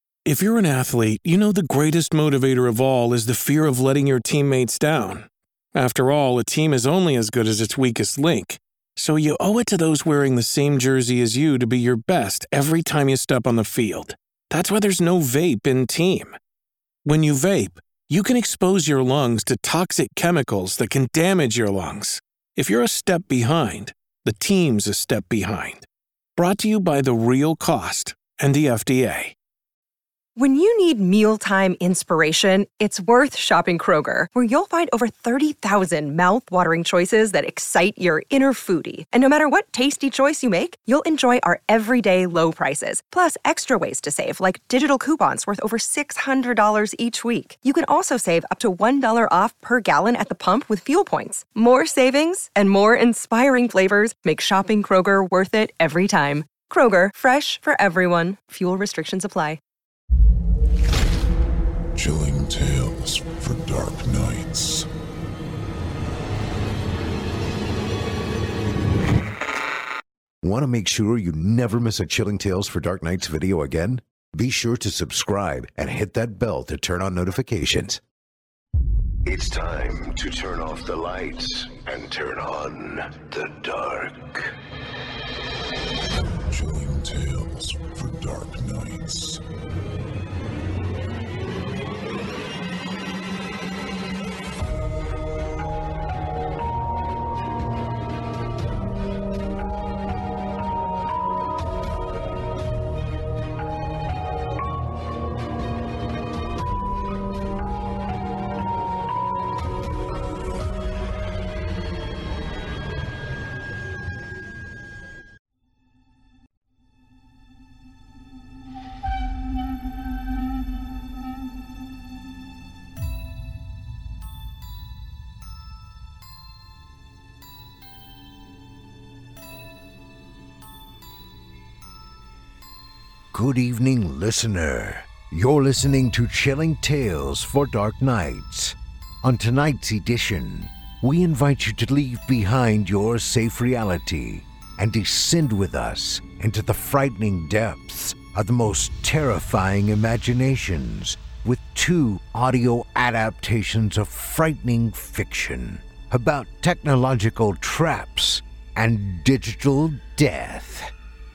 If you're an athlete, you know the greatest motivator of all is the fear of letting your teammates down. After all, a team is only as good as its weakest link. So you owe it to those wearing the same jersey as you to be your best every time you step on the field. That's why there's no vape in team. When you vape, you can expose your lungs to toxic chemicals that can damage your lungs. If you're a step behind, the team's a step behind. Brought to you by The Real Cost and the FDA. When you need mealtime inspiration, it's worth shopping Kroger, where you'll find over 30,000 mouthwatering choices that excite your inner foodie. And no matter what tasty choice you make, you'll enjoy our everyday low prices, plus extra ways to save, like digital coupons worth over $600 each week. You can also save up to $1 off per gallon at the pump with fuel points. More savings and more inspiring flavors make shopping Kroger worth it every time. Kroger, fresh for everyone. Fuel restrictions apply. Chilling tales for dark nights. Want to make sure you never miss a Chilling Tales for Dark Nights video again? Be sure to subscribe and hit that bell to turn on notifications. It's time to turn off the lights and turn on the dark. Good evening, listener. You're listening to Chilling Tales for Dark Nights. On tonight's edition, we invite you to leave behind your safe reality and descend with us into the frightening depths of the most terrifying imaginations with two audio adaptations of frightening fiction about technological traps and digital death.